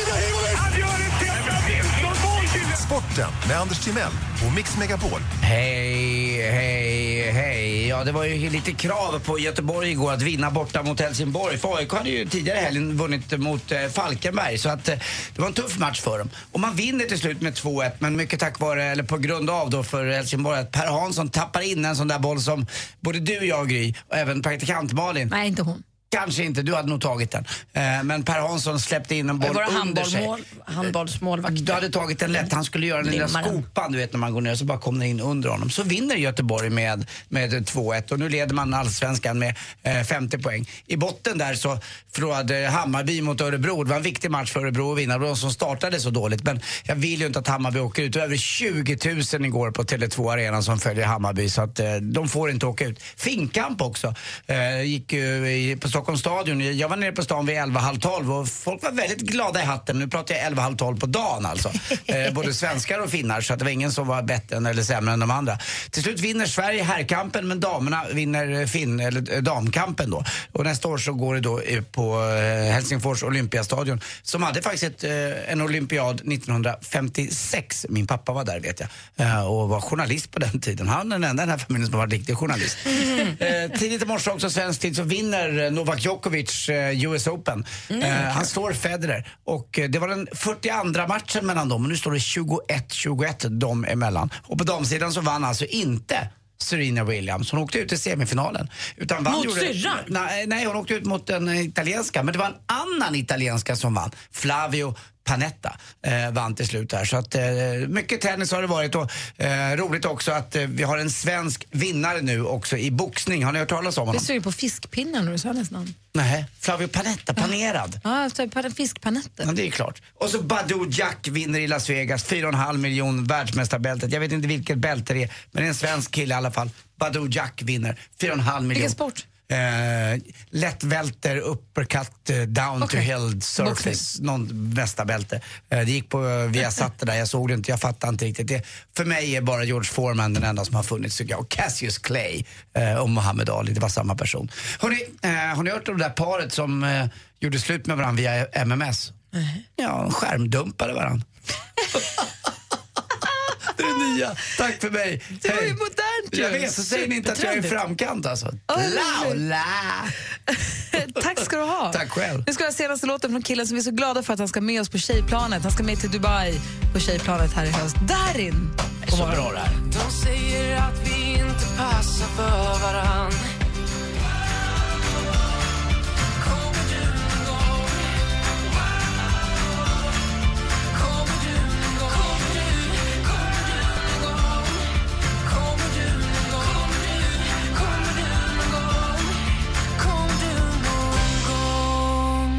Sporten med Anders Timell och Mix Megapol. Hej, hej, hej. Ja, det var ju lite krav på Göteborg igår att vinna borta mot Helsingborg. För AIK hade ju tidigare i helgen vunnit mot eh, Falkenberg. Så att, eh, det var en tuff match för dem. Och man vinner till slut med 2-1. Men mycket tack vare, eller på grund av då för Helsingborg, att Per Hansson tappar in en sån där boll som både du, jag, Gry och även praktikant Malin. Nej, inte hon. Kanske inte, du hade nog tagit den. Eh, Men Per Hansson släppte in en boll Våra under sig. handbollmål, handbollsmålvakter. Du hade tagit den lätt. Han skulle göra den lilla Limmar den. skopan, du vet när man går ner så bara kom den in under honom. Så vinner Göteborg med, med 2-1 och nu leder man allsvenskan med eh, 50 poäng. I botten där så förlorade Hammarby mot Örebro. Det var en viktig match för Örebro att vinna. Det var de som startade så dåligt. Men jag vill ju inte att Hammarby åker ut. Det var över 20 000 igår på Tele2 Arena som följer Hammarby så att eh, de får inte åka ut. Finkamp också. Eh, gick ju i- på Stockholms stadion. Jag var nere på stan vid 11, halv 12 och folk var väldigt glada i hatten. Nu pratar jag 11, halv 12 på dagen alltså. Eh, både svenskar och finnar så att det var ingen som var bättre än, eller sämre än de andra. Till slut vinner Sverige herrkampen men damerna vinner eh, fin, eller, eh, damkampen då. Och nästa år så går det då eh, på eh, Helsingfors Olympiastadion som hade faktiskt ett, eh, en olympiad 1956. Min pappa var där vet jag eh, och var journalist på den tiden. Han är den enda i den här familjen som var riktig journalist. Eh, Tidigt i morse också svensk tid så vinner eh, Novak Djokovic eh, US Open. Eh, Han slår Federer och eh, det var den 42 matchen mellan dem och nu står det 21-21 dem emellan. Och på damsidan så vann alltså inte Serena Williams. Hon åkte ut i semifinalen. Utan vann Mot gjorde- syrran? Nej, nej, hon åkte ut mot den eh, italienska. Men det var en annan italienska som vann. Flavio Panetta eh, vann till slut här. Så att, eh, mycket tennis har det varit och eh, roligt också att eh, vi har en svensk vinnare nu också i boxning. Har ni hört talas om Jag är honom? sugen på fiskpinnar när du sa hennes namn. Nej, Flavio Panetta, panerad. Ja, typ fiskpanetter. Ja, det är klart. Och så Badoo Jack vinner i Las Vegas, 4,5 miljon världsmästarbältet. Jag vet inte vilket bälte det är, men det är en svensk kille i alla fall. Badoo Jack vinner, 4,5 miljon. Vilken sport? Eh, lättvälter, uppercut, eh, down Okej. to held surface, Boxning. någon mästarbälte. Eh, det gick på eh, Viasat det där, jag såg det inte, jag fattade inte riktigt. Det, för mig är bara George Foreman den enda som har funnits tycker jag. Och Cassius Clay eh, och Muhammad Ali, det var samma person. Hörrni, eh, har ni hört om det där paret som eh, gjorde slut med varandra via MMS? Ja, skärmdumpade varandra. det är det nya. Tack för mig. Det var ju modernt Jag vet, så säger ni inte att jag är i framkant alltså. Tack ska du ha. Mm. Tack själv. Nu ska jag ha senaste låten från killen som vi är så glada för att han ska med oss på tjejplanet. Han ska med till Dubai på tjejplanet här i höst. Darin! Det är så bra det här. De säger att vi inte passar för varann